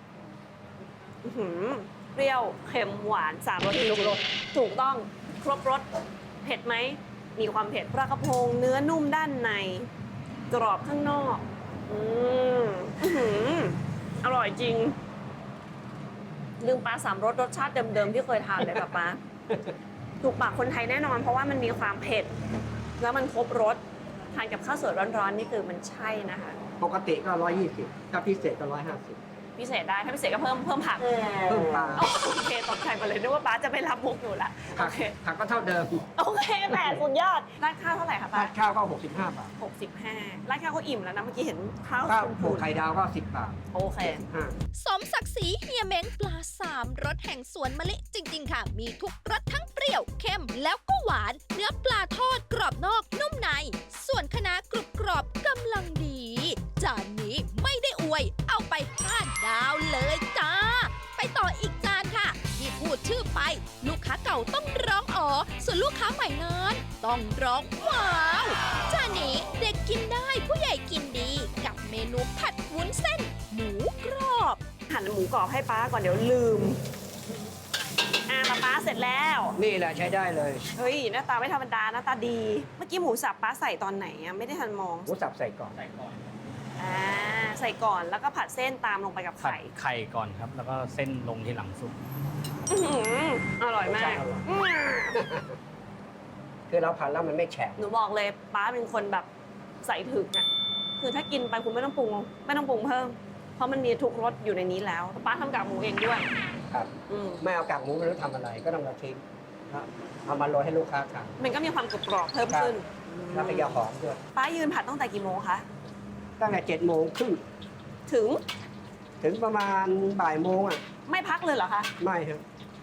อื้อหือเปรี้ยวเค็มหวานสามรสครบรสถูกต้องครบรสเผ็ดไหมมีความเผ็ดปลากระพง เนื้อนุ่มด้านใน กรอบข้างนอก อืมอื้อหืออร่อยจริง ลืมปลาสามรสรสชาติเดิมๆที่เคยทานเลยแบบป้าถูกปากคนไทยแน่นอน เพราะว่ามันมีความเผ็ด แล้วมันครบรสทานกับข้าวสวยร้อนๆนี่คือมันใช่นะคะ ปกติก็120ถ้าพิเศษก็150 พิเศษได้ ถ้าพิเศษก็เพิ่มเพิ่มผักเพิ่มปลาโอเคตกใจหมาเลยนึกว่าป้าจะไปรับมุกหนูละโอผักเคผักก็เท่าเดิมโอเคแหมสุดยอดร้านข้าวเท่าไหร่คะป้าราดข้าวก็ 65 บาท65ร้านข้าวก็อิ่มแล้วนะเมื่อกี้เห็นข้าวข้าวชมผูพูกไข่ดาวก็ 10 บาทโอเค5สมศักดิ์ศรีเฮียเม้งปลาสามรสแห่งสวนมะลิจริง ๆ ค่ะ มีทุกรสทั้งเปรี้ยวเค็มแล้วก็หวาน เนื้อปลาทอดกรอบนอกนุ่มใน ส่วนคะน้ากรุบกรอบกำลังดี ค้าเก่าต้องร้องอ๋อ ส่วนลูกค้าใหม่นั้นต้องร้องว้าวจานนี้เด็กกินได้ผู้ใหญ่กินดี กับเมนูผัดวุ้นเส้น หมูกรอบ หั่นหมูกรอบให้ป้าก่อนเดี๋ยวลืม อ่าป้าป้าเสร็จแล้ว นี่แหละใช้ได้เลยเฮ้ยหน้าตาไม่ธรรมดาหน้าตาดี เมื่อกี้หมูสับป้าใส่ตอนไหนอะไม่ได้ทันมอง หมูสับใส่ก่อนใส่ก่อนอ่าใส่ก่อนแล้วก็ผัดเส้นตามลงไปกับผัดไข่ไข่ก่อนครับ แล้วก็เส้นลงทีหลังสุก อื้อหือ อร่อยมากรสชาติอร่อยอืมคือเราผัดแล้วมันไม่แฉะหนูบอกเลยป้าเป็นคนแบบใส่ถึงอะคือถ้ากินไปคุณไม่ต้องปรุง ไม่ต้องปรุงเพิ่ม เพราะมันมีทุกรสอยู่ในนี้แล้วป้าทำกากหมูเองด้วย ครับ อืมไม่เอากากหมูไม่รู้ทำอะไรก็ต้องมาทิ้งแล้วเอามาโรยให้ลูกค้าทานมันก็มีความกรุบกรอบเพิ่มขึ้นแล้วก็ยาหอมด้วยป้ายืนผัดตั้งแต่กี่โมงคะตั้งแต่เจ็ดโมงครึ่งถึง ถึงประมาณบ่ายโมงอะ ไม่พักเลยเหรอคะ ไม่ครับ